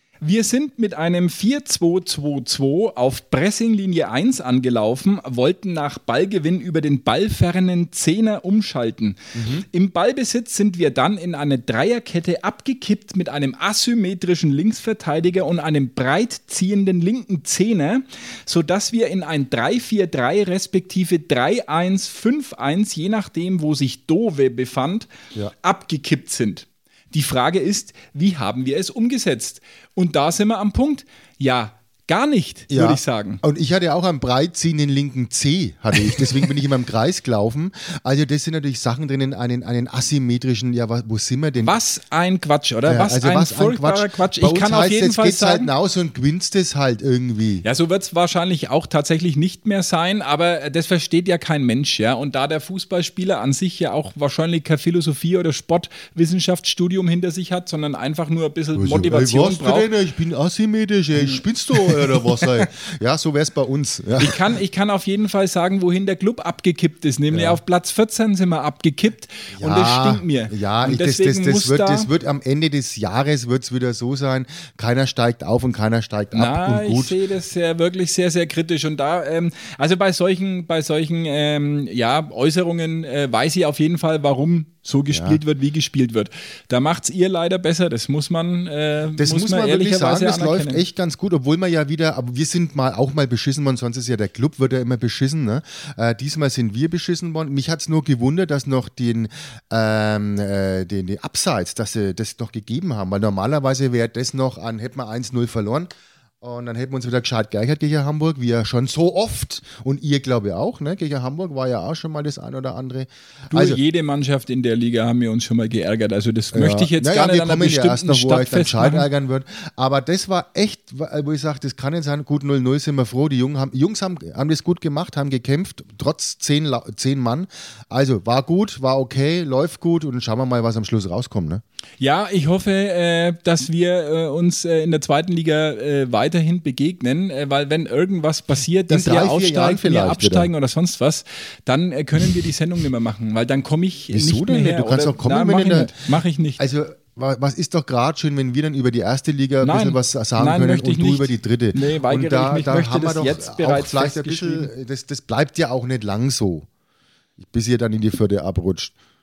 Wir sind mit einem 4-2-2-2 auf Pressinglinie 1 angelaufen, wollten nach Ballgewinn über den ballfernen Zehner umschalten. Im Ballbesitz sind wir dann in eine Dreierkette abgekippt mit einem asymmetrischen Linksverteidiger und einem breit ziehenden linken Zehner, sodass wir in ein 3-4-3 respektive 3-1-5-1, je nachdem, wo sich Dove befand, Ja. abgekippt sind. Die Frage ist, wie haben wir es umgesetzt? Und da sind wir am Punkt. Ja, gar nicht, würde ich sagen. Und ich hatte auch einen breitziehenden linken C, hatte ich. Deswegen bin ich immer im Kreis gelaufen. Also das sind natürlich Sachen drinnen, einen, einen asymmetrischen, ja, wa- wo sind wir denn? Äh, Was also ein Quatsch, oder? Ja, was, ein furchtbarer Quatsch. Bei Ich uns kann heißt auf jeden jetzt Fall geht's halt sagen, hinaus und gewinnst es halt irgendwie. Ja, so wird es wahrscheinlich auch tatsächlich nicht mehr sein, aber das versteht ja kein Mensch, ja. Und da der Fußballspieler an sich ja auch wahrscheinlich kein Philosophie- oder Sportwissenschaftsstudium hinter sich hat, sondern einfach nur ein bisschen Also, Motivation ey, was braucht. Hm. Trainer, ich bin asymmetrisch, ey, spinnst du oder was? Ey? Ja, so wär's bei uns. Ja. Ich kann, ich kann auf jeden Fall sagen, wohin der Club abgekippt ist. Nämlich auf Platz 14 sind wir abgekippt und das stinkt mir. Ja, und ich, das, das, deswegen das, muss wird, da- das wird am Ende des Jahres wird's wieder so sein, keiner steigt auf und keiner steigt ab Na, und ich gut. sehe das sehr, wirklich sehr, sehr kritisch. Und da, ähm, also bei solchen, bei solchen ähm, ja, Äußerungen äh, weiß ich auf jeden Fall, warum so gespielt wird, wie gespielt wird. Da macht's ihr leider besser. Das muss man, äh, Das muss, man, wirklich ehrlicherweise sagen, das läuft anerkennen. echt ganz gut, obwohl man ja wieder, aber wir sind mal auch mal beschissen worden, sonst ist ja der Club wird ja immer beschissen. Ne? Äh, diesmal sind wir beschissen worden. Mich hat's nur gewundert, dass noch den, ähm, äh, den, den Abseits, dass sie das noch gegeben haben, weil normalerweise wäre das noch an, hätten wir 1-0 verloren. Und dann hätten wir uns wieder gescheit geärgert gegen Hamburg, wie ja schon so oft. Und ihr, glaube ich, auch, ne? Gegen Hamburg war ja auch schon mal das ein oder andere. Also, Du, jede Mannschaft in der Liga haben wir uns schon mal geärgert. Also das möchte ich jetzt gar Naja, nicht wir an einer kommen ja bestimmten erst noch, wo Stadt euch dann Scheid festmachen. ärgern wird. Aber das war echt, äh, wo ich sage, das kann nicht sein. Gut, 0-0 sind wir froh. Die Jungen haben, Jungs haben, haben das gut gemacht, haben gekämpft, trotz zehn, Lau- zehn Mann. Also war gut, war okay, läuft gut und dann schauen wir mal, was am Schluss rauskommt. Ne? Ja, ich hoffe, äh, dass wir äh, uns äh, in der zweiten Liga äh, weiterhin begegnen, äh, weil wenn irgendwas passiert, dass drei, vier ihr Jahren aussteigt, wir vielleicht absteigen oder sonst was, dann äh, können wir die Sendung nicht mehr machen, weil dann komme ich Wieso nicht denn mehr nicht? her. Du kannst oder- doch kommen, Nein, wenn mach ich in der- nicht. Mach ich nicht. Also wa- was ist doch gerade schön, wenn wir dann über die erste Liga ein Nein. bisschen was sagen Nein, können möchte ich und du nicht. über die dritte. Nee, weigere und da, ich mich. da Möchte haben wir das doch jetzt auch bereits vielleicht ein bisschen, das, das bleibt ja auch nicht lang so, bis ihr dann in die vierte abrutscht.